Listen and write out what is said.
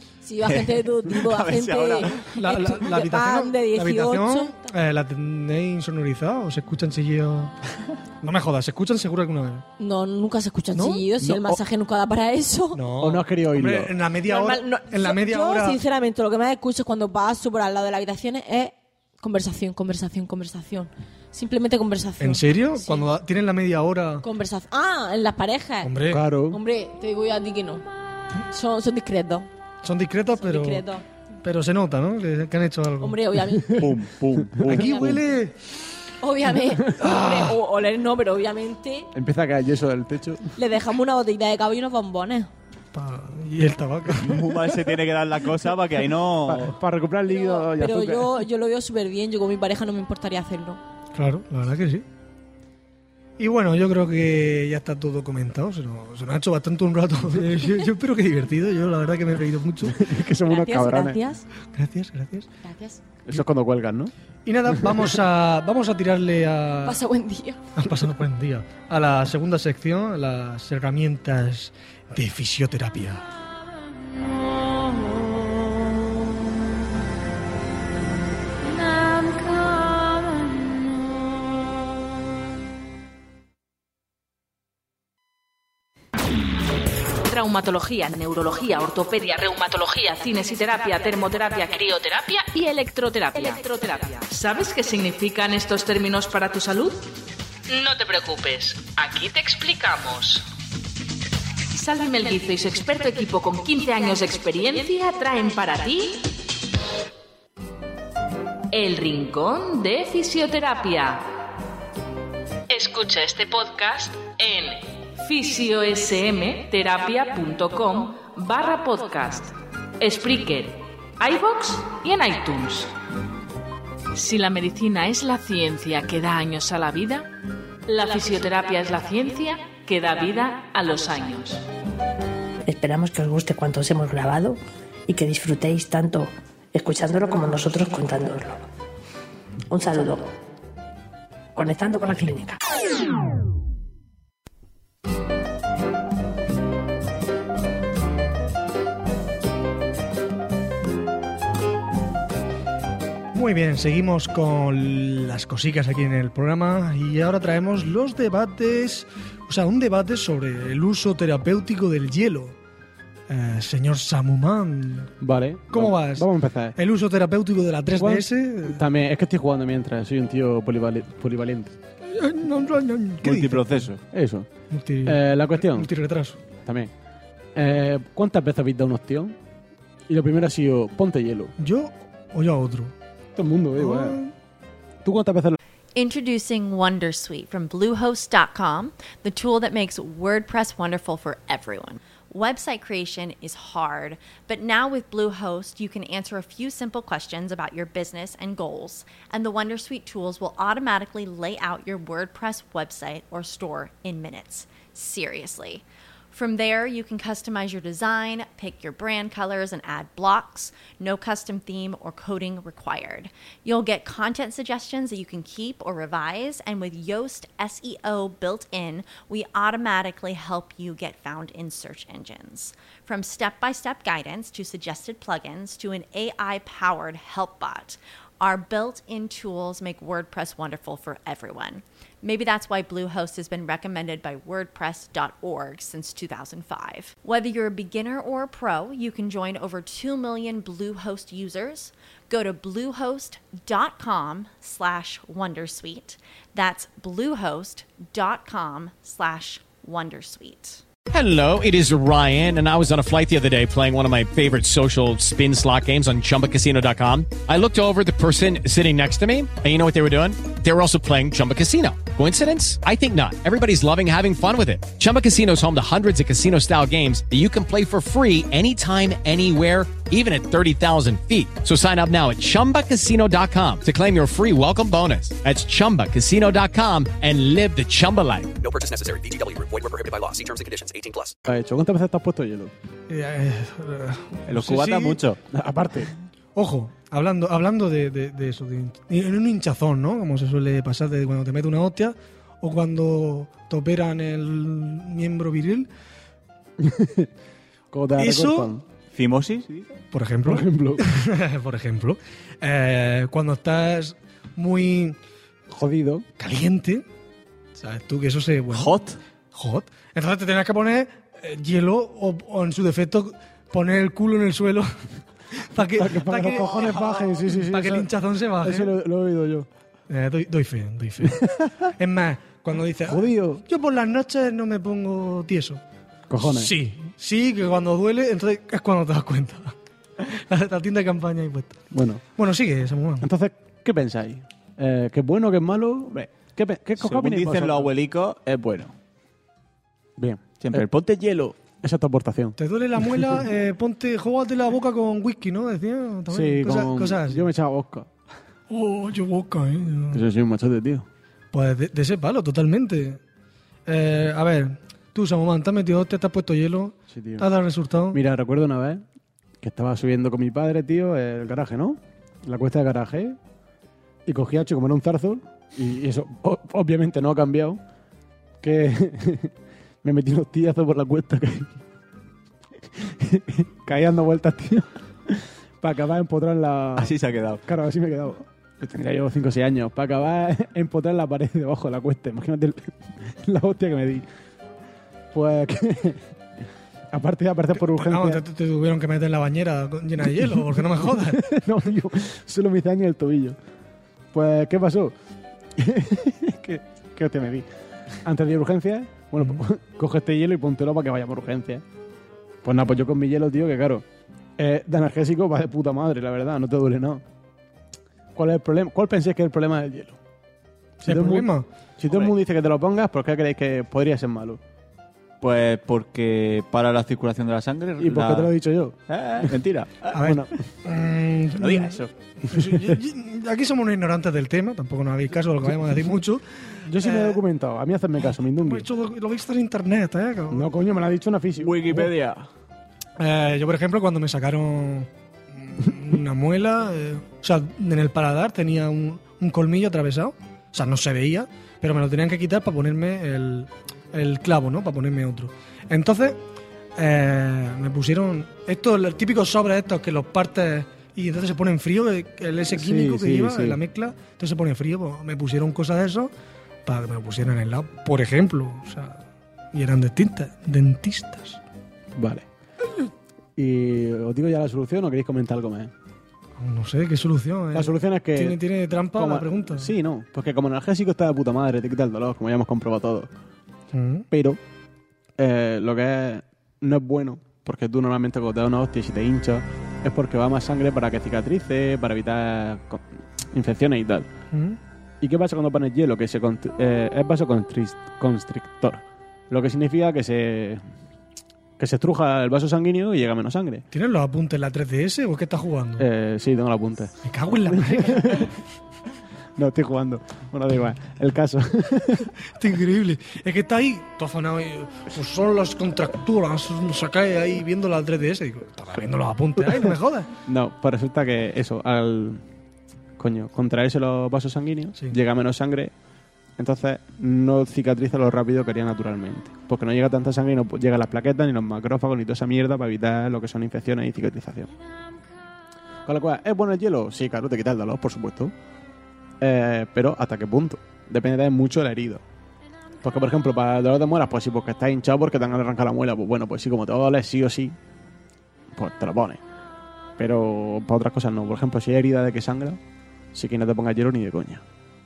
Sí, va gente de todo tipo, va A ver si gente ahora- La, la- la de pan, habitación, de la, 18. habitación eh, ¿la tenéis insonorizada o se escuchan chillidos? No me jodas, se escuchan seguro alguna vez. No, nunca se escuchan ¿No? chillidos, si No, el masaje nunca da para eso. No. ¿O no has querido oírlo? Hombre, en la media Normal, hora. no. en la Yo- media yo, hora. sinceramente, lo que más escucho es cuando paso por al lado de las habitaciones es conversación, conversación, conversación. Simplemente conversación. ¿En serio? Cuando tienen la media hora. Conversación. Ah, en las parejas. Hombre, Hombre, te digo yo a ti que no. Son, son discretos. son discretos, pero. Discretos. Pero se nota, ¿no? Que, que han hecho algo. Hombre, obviamente. pum, pum, pum. Aquí huele. obviamente. Hombre, o, oler no, pero obviamente Empieza a caer yeso del techo. le dejamos una botellita de cabo y unos bombones. Y el tabaco. Muy mal se tiene que dar la cosa para que ahí no. Para recuperar el líquido y Pero azúcar. yo, yo lo veo súper bien. Yo con mi pareja no me importaría hacerlo. Claro, la verdad que sí. Y bueno, yo creo que ya está todo comentado. Se nos, se nos ha hecho bastante un rato. Yo, yo espero que divertido. Yo la verdad que me he reído mucho. Es que somos Gracias, unos cabrones. gracias. Gracias, gracias. Gracias. Eso es cuando cuelgan, ¿no? Y nada, vamos a, vamos a tirarle a... Pasa buen día. a pasar buen día. A la segunda sección, a las herramientas de fisioterapia. Traumatología, neurología, ortopedia, reumatología, cinesiterapia, termoterapia, crioterapia y electroterapia. ¿Sabes qué significan estos términos para tu salud? No te preocupes, aquí te explicamos. Salvi Melguizo y su experto equipo con 15 años de experiencia traen para ti El Rincón de Fisioterapia. Escucha este podcast en fisiosmterapia.com barra podcast, Spreaker, iBox y en iTunes. Si la medicina es la ciencia que da años a la vida, la fisioterapia es la ciencia que da vida a los años. Esperamos que os guste cuanto os hemos grabado y que disfrutéis tanto escuchándolo como nosotros contándolo. Un saludo. Conectando con la clínica. Muy bien, seguimos con las cositas aquí en el programa y ahora traemos los debates, o sea, un debate sobre el uso terapéutico del hielo. Eh, señor Samumán, Vale. ¿Cómo Vamos- vas? Vamos a empezar. el uso terapéutico de la 3DS... También, es que estoy jugando mientras, soy un tío polivali- polivalente. Eh, no, no, no, ¿qué dices? Multiproceso. Eso. Multi- Eh, la cuestión, multiretraso. también. Eh, ¿Cuántas veces habéis dado un ostión? Y lo primero ha sido, ponte hielo. ¿Yo o yo a otro? Todo el mundo, da igual. ¿Tú cuántas veces lo Introducing Wondersuite from Bluehost.com, the tool that makes WordPress wonderful for everyone. Website creation is hard, but now with Bluehost, you can answer a few simple questions about your business and goals, and the Wondersuite tools will automatically lay out your WordPress website or store in minutes. Seriously. From there, you can customize your design, pick your brand colors, and add blocks. No custom theme or coding required. You'll get content suggestions that you can keep or revise, and with Yoast SEO built in, we automatically help you get found in search engines. From step by step guidance to suggested plugins to an AI powered help bot. Our built in tools make WordPress wonderful for everyone. Maybe that's why Bluehost has been recommended by WordPress.org since 2005. Whether you're a beginner or a pro, you can join over 2 million Bluehost users. Go to bluehost.com slash wondersuite. That's bluehost.com slash wondersuite. Hello, it is Ryan, and I was on a flight the other day playing one of my favorite social spin slot games on chumbacasino.com. I looked over at the person sitting next to me, and you know what they were doing? They were also playing Chumba Casino. Coincidence? I think not. Everybody's loving having fun with it. Chumba Casino is home to hundreds of casino style games that you can play for free anytime, anywhere, even at 30,000 feet. So sign up now at chumbacasino.com to claim your free welcome bonus. That's chumbacasino.com and live the Chumba life. No purchase necessary. VGW Group. Void where prohibited by law. See terms and conditions. 18 plus. ¿Has hecho? ¿Cuántas veces te has puesto hielo? Eh, En los Sí, cubatas sí. mucho. Aparte. Ojo, hablando, hablando de, de- de eso, de hin- en un hinchazón, ¿no? Como se suele pasar de cuando te mete una hostia o cuando te operan el miembro viril. eso, ¿Fimosis? por ejemplo. Por ejemplo. por ejemplo. eh, cuando estás muy. Jodido. Caliente. Sabes tú que eso se. bueno, hot. Hot. Entonces te tenías que poner eh, hielo o, o en su defecto poner el culo en el suelo. Para que, Para que- para que los cojones bajen, sí, sí, sí, Para que el eso- hinchazón se baje. Eh, eso lo- he oído yo. doy, doy fe, doy fe. es más, cuando dices. Jodido. Yo por las noches no me pongo tieso. Cojones. Sí, sí, que cuando duele, entonces es cuando te das cuenta. la, la tienda de campaña ahí puesta. Bueno. Bueno, sigue, Samuel. Entonces, ¿qué pensáis? Eh, ¿Qué es bueno, qué es malo? Hombre, ¿Qué, pe- qué cojones Según opináis dicen los vosotros? abuelicos, es bueno. Bien. Siempre, Eh, ponte hielo. Esa es tu aportación. Te duele la muela, eh, ponte, jógate la boca con whisky, ¿no? Decía Sí, también. cosas, con- cosas así. Yo me echaba vodka. Oh, yo boca, ¿eh? Yo soy un machote, tío. Pues de, de ese palo, totalmente. Eh, a ver, tú, Samuel, te has metido hostia, te has puesto hielo, Sí, te tío. has dado el resultado. Mira, recuerdo una vez que estaba subiendo con mi padre, tío, el garaje, ¿no? La cuesta de garaje. Y cogí a Hacho como era un zarzo. Y eso, o- obviamente, no ha cambiado. Que me metí unos tillazos por la cuesta. caí- Caí dando vueltas, tío. Para acabar empotrado en la. Así se ha quedado. Claro, así me he quedado. Pues Tendría yo 5 o 6 años. Para acabar empotrar la pared debajo de la cuesta. Imagínate el- la hostia que me di. Pues que- Aparte de aparecer por urgencia. Vamos, te, te tuvieron que meter en la bañera con- llena de hielo, porque no me jodas. no, tío, solo me hice daño en el tobillo. Pues, ¿qué pasó? que, que hostia me di. Antes de ir a urgencia, Mm. bueno, pues, coge este hielo y póntelo para que vaya por urgencia. Pues nada, pues yo con mi hielo, tío, que claro. eh, de analgésico va de puta madre, la verdad, no te duele nada. ¿Cuál es el problema? ¿Cuál pensáis que es el problema del hielo? ¿El todo el mu- problema? si todo el mundo dice que te lo pongas, ¿por qué creéis que podría ser malo? Pues porque para la circulación de la sangre. ¿Y por la- qué te lo he dicho yo? Eh, mentira. A ver. Bueno, Mm, No digas eso. yo- yo- yo- aquí somos unos ignorantes del tema, tampoco nos habéis caso, lo que vayamos a decir mucho. yo sí me Eh, he documentado. A mí hacedme caso, Mindungui. Pues, yo lo, lo he visto en internet, ¿eh? cabrón. No, coño, me lo ha dicho una física. Wikipedia. Eh, yo, por ejemplo, cuando me sacaron una muela, eh, o sea, en el paladar tenía un, un colmillo atravesado, o sea, no se veía, pero me lo tenían que quitar para ponerme el, el clavo, ¿no? Para ponerme otro. Entonces, eh, me pusieron estos, los típicos sobres estos que los partes y entonces se ponen frío, el el ese Sí, químico que sí, lleva, sí. la mezcla, entonces se pone frío, pues, me pusieron cosas de eso para que me lo pusieran en el lado, por ejemplo, o sea, y eran dentistas, dentistas. Vale. Y os digo ya la solución o queréis comentar algo más. No sé, ¿qué solución? eh? La solución es que. ¿Tiene, tiene trampa como- la pregunta? Sí, no. Porque como analgésico está de puta madre, te quita el dolor, como ya hemos comprobado todo. Mm. Pero eh, lo que es, no es bueno, porque tú normalmente cuando te da una hostia y si te hinchas, es porque va más sangre para que cicatrice, para evitar co- infecciones y tal. Mm. ¿Y qué pasa cuando pones hielo? Que se cont- eh, es vasoconstrictor. Lo que significa que se. que se estruja el vaso sanguíneo y llega menos sangre. ¿Tienes los apuntes en la 3DS o qué estás jugando? Eh, sí, tengo la punta. Me cago en la madre. No, estoy jugando. Bueno, da igual. El caso. Está increíble. Es que está ahí, todo afanado. y, Pues son las contracturas. no sé qué, ahí viendo la 3DS. Digo, estaba viendo los apuntes. Ay, no me jodas. No, pues resulta que eso, al. Coño, contraerse los vasos sanguíneos, Sí. llega menos sangre. Entonces no cicatriza lo rápido que haría naturalmente. Porque no llega tanta sangre y no pu- llega a las plaquetas, ni los macrófagos, ni toda esa mierda para evitar lo que son infecciones y cicatrización. Con lo cual, ¿es bueno el hielo? Sí, claro, te quita el dolor, por supuesto. Eh, pero ¿hasta qué punto? Depende de mucho de la herida. Porque, por ejemplo, para el dolor de muelas, pues sí, porque estás hinchado porque te han arrancado la muela. Pues bueno, pues sí, como te duele sí o sí, pues te lo pones. Pero para otras cosas no. Por ejemplo, si hay herida de que sangra, sí que no te pongas hielo ni de coña.